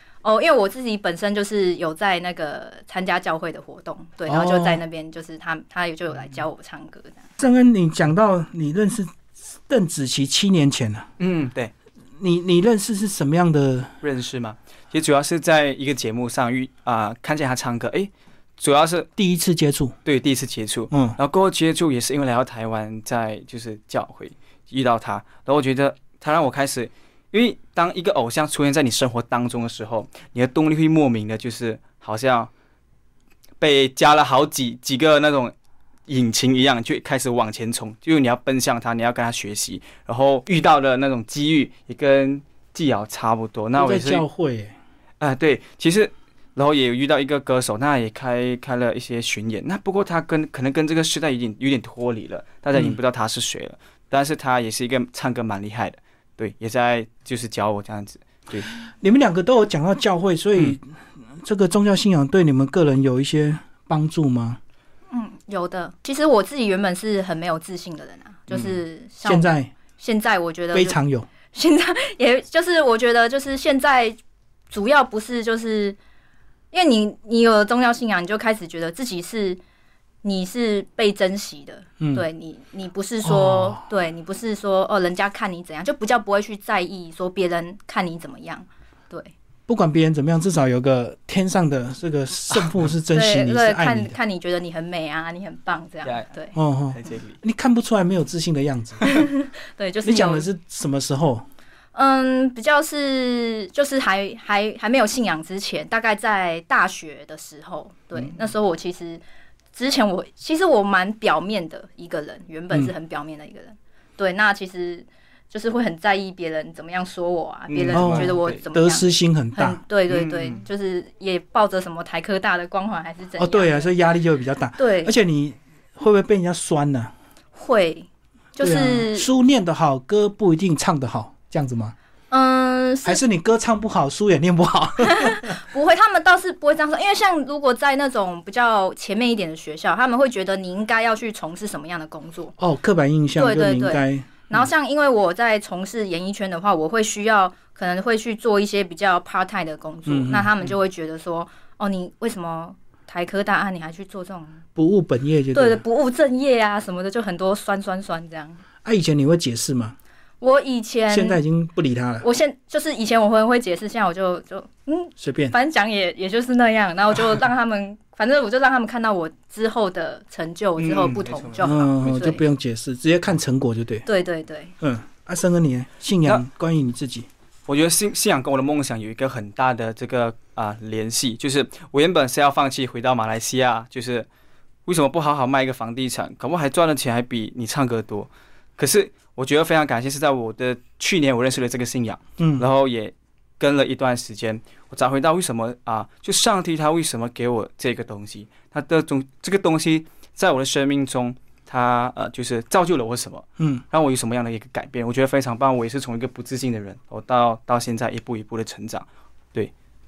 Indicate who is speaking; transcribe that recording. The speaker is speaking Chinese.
Speaker 1: 哦，因为我自己本身就是有在那个参加教会的活动，对，然
Speaker 2: 哦
Speaker 1: 后就在那边，就是他他也就有来教我唱歌这样。
Speaker 2: 郑恩，你讲到你认识邓紫棋七年前了、
Speaker 3: 嗯对。
Speaker 2: 你你认识是什么样的？
Speaker 3: 认识嘛，其实主要是在一个节目上遇啊、看见他唱歌，诶，主要是
Speaker 2: 第一次接触，
Speaker 3: 对第一次接触，
Speaker 2: 嗯，
Speaker 3: 然后过后接触也是因为来到台湾，在就是教会遇到他，然后我觉得他让我开始，因为当一个偶像出现在你生活当中的时候，你的动力会莫名的，就是好像被加了好几几个那种。引擎一样就开始往前冲，就是你要奔向他，你要跟他学习，然后遇到的那种机遇也跟季瑶差不多。那
Speaker 2: 都
Speaker 3: 我也
Speaker 2: 在
Speaker 3: 是
Speaker 2: 教会耶、
Speaker 3: 啊，对，其实然后也有遇到一个歌手，那也开开了一些巡演，那不过他跟可能跟这个时代有点有点脱离了，大家已经
Speaker 2: 嗯
Speaker 3: 不知道他是谁了，但是他也是一个唱歌蛮厉害的，对，也在就是教我这样子，
Speaker 2: 你们两个都有讲到教会，所以
Speaker 3: 嗯
Speaker 2: 这个宗教信仰对你们个人有一些帮助吗？
Speaker 1: 嗯，有的。其实我自己原本是很没有自信的人啊，就是像
Speaker 2: 嗯现在
Speaker 1: 现在我觉得就
Speaker 2: 非常有，
Speaker 1: 现在也就是我觉得就是现在主要不是就是因为你你有了宗教信仰，你就开始觉得自己是你是被珍惜的，
Speaker 2: 嗯，
Speaker 1: 对你你不是说、
Speaker 2: 哦
Speaker 1: 对你不是说哦人家看你怎样，就比较不会去在意说别人看你怎么样。对
Speaker 2: 不管别人怎么样，至少有个天上的这个圣父是珍惜
Speaker 1: 对
Speaker 2: 你，是
Speaker 1: 对，
Speaker 2: 爱你
Speaker 1: 看
Speaker 2: 的。
Speaker 1: 看你觉得你很美啊，你很棒这样。
Speaker 3: 对
Speaker 1: 对
Speaker 2: 哦哦，
Speaker 3: 在这里。
Speaker 2: 你看不出来没有自信的样子。
Speaker 1: 对， 就是
Speaker 2: 你讲
Speaker 1: 有
Speaker 2: 的是什么时候？
Speaker 1: 嗯，比较是就是还还还没有信仰之前，大概在大学的时候，对，
Speaker 2: 嗯
Speaker 1: 那时候我其实之前我其实我蛮表面的一个人，原本
Speaker 2: 嗯
Speaker 1: 是很表面的一个人，对，那其实就是会很在意别人怎么样说我啊，
Speaker 3: 嗯
Speaker 1: 别人
Speaker 2: 哦
Speaker 1: 觉得我怎么
Speaker 2: 得
Speaker 1: 样，
Speaker 2: 失心很
Speaker 1: 很
Speaker 2: 大。
Speaker 1: 对对对，
Speaker 3: 嗯
Speaker 1: 就是也抱着什么台科大的光环还是怎样
Speaker 2: 哦，
Speaker 1: 的，
Speaker 2: 对啊，所以压力就会比较大。
Speaker 1: 对
Speaker 2: 而且你会不会被人家酸呢、
Speaker 1: 会就
Speaker 2: 对啊
Speaker 1: 是、
Speaker 2: 书念得好，歌不一定唱得好，这样子吗？
Speaker 1: 嗯是
Speaker 2: 还是你歌唱不好，书也念不好？
Speaker 1: 不会，他们倒是不会这样说，因为像如果在那种比较前面一点的学校，他们会觉得你应该要去从事什么样的工作。
Speaker 2: 哦，刻板印象
Speaker 1: 对
Speaker 2: 就
Speaker 1: 对
Speaker 2: 你应
Speaker 1: 对
Speaker 2: 该
Speaker 1: 然后像因为我在从事演艺圈的话，我会需要可能会去做一些比较 part time 的工作，
Speaker 2: 嗯嗯
Speaker 1: 那他们就会觉得说，哦，你为什么台科大啊，你还去做这种
Speaker 2: 不务本业就
Speaker 1: 对
Speaker 2: 对
Speaker 1: 对
Speaker 2: 了。
Speaker 1: 不务正业啊什么的，就很多酸酸酸这样。
Speaker 2: 啊，以前你会解释吗？
Speaker 1: 我以前
Speaker 2: 现在已经不理他了，
Speaker 1: 我现就是以前我会会解释，现在我就就嗯
Speaker 2: 随便。
Speaker 1: 反正讲也也就是那样，然后我就让他们，反正我就让他们看到我之后的成就，之后不同就好。
Speaker 2: 嗯，
Speaker 1: 对
Speaker 2: 就不用解释，直接看成果就对。
Speaker 1: 对对对，
Speaker 2: 嗯，阿生跟你呢信仰关于你自己，
Speaker 3: 我觉得信信仰跟我的梦想有一个很大的这个啊、联系，就是我原本是要放弃回到马来西亚，就是为什么不好好卖一个房地产，搞不好还赚的钱还比你唱歌多。可是我觉得非常感谢是在我的去年我认识了这个信仰。
Speaker 2: 嗯，
Speaker 3: 然后也跟了一段时间，我找回到为什么啊，就上帝他为什么给我这个东西，他的种这个东西在我的生命中，他呃就是造就了我什么，
Speaker 2: 嗯，
Speaker 3: 让我有什么样的一个改变，我觉得非常棒。我也是从一个不自信的人，我到到现在一步一步的成长。